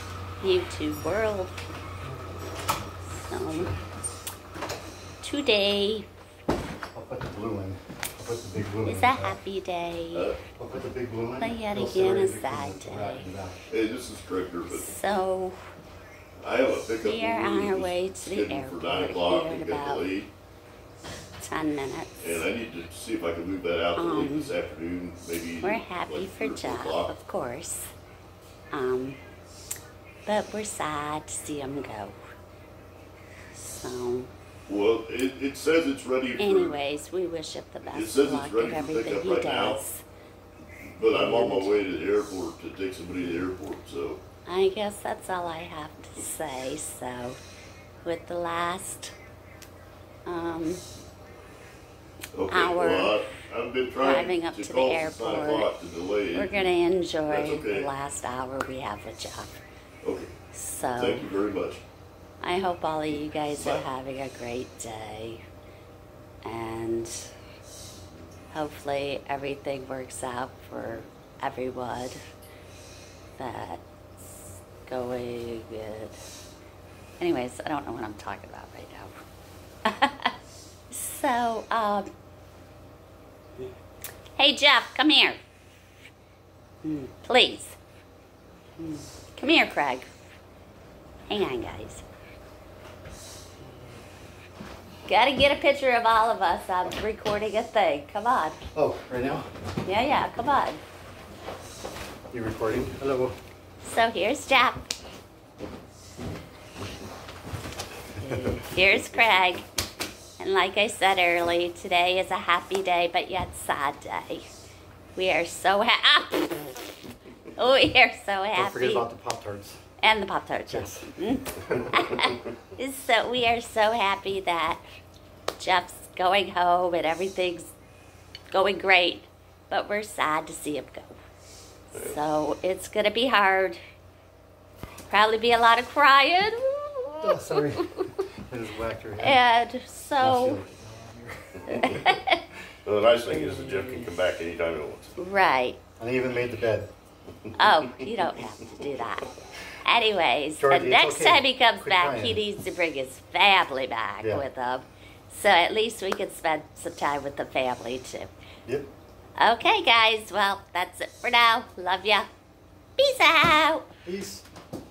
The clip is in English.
in YouTube world. So, today I'll put the blue in. I'll put the big blue in. is a happy day. Uh, I'll put the big blue in. But yet They'll again, a sad day. right and down. Hey, this is Trigger, but So, I have a pickup. We are on our way to the scheduled for nine airport o'clock here in and about- delayed. 10 minutes. And I need to see if I can move that out Um, this afternoon, maybe. We're happy like for Jeff, of course. Um, but we're sad to see him go. So, Well, it, it says it's ready anyways, we wish him the best says of it's ready for everything pickup right now. but I'm on my way to the airport to take somebody to the airport, so. I guess that's all I have to say. So, with the last um, Okay, Hour well, I, I've been trying driving up to to the call since nine airport, to delay we're going to enjoy okay. the last hour we have with Jeff. Okay, So, thank you very much. I hope all of you guys are having a great day. And hopefully everything works out for everyone that's going good. Anyways, I don't know what I'm talking about right now. so, um, hey Jeff, come here. Mm, please. Mm, Come here, Craig. Hang on, guys. Gotta get a picture of all of us. I'm recording a thing. Come on. Oh, right now? Yeah, yeah, come on. You recording? Hello. So here's Jeff. Here's Craig. And like I said earlier, today is a happy day, but yet sad day. We are so happy. we are so happy. Don't forget about the Pop Tarts. And the Pop Tarts, yes. so we are so happy that Jeff's going home and everything's going great, but we're sad to see him go. So it's gonna be hard. Probably be a lot of crying. Oh, sorry. I just whacked head. And so, she like it down here. Well, the nice thing is that Jeff can come back anytime he wants. right. And he even made the bed. Oh, you don't have to do that. Anyways, Jordy, the next okay. time he comes Quit back, crying. he needs to bring his family back Yeah. with him. So at least we can spend some time with the family too. Yep. Okay, guys. Well, that's it for now. Love ya. Peace out. Peace.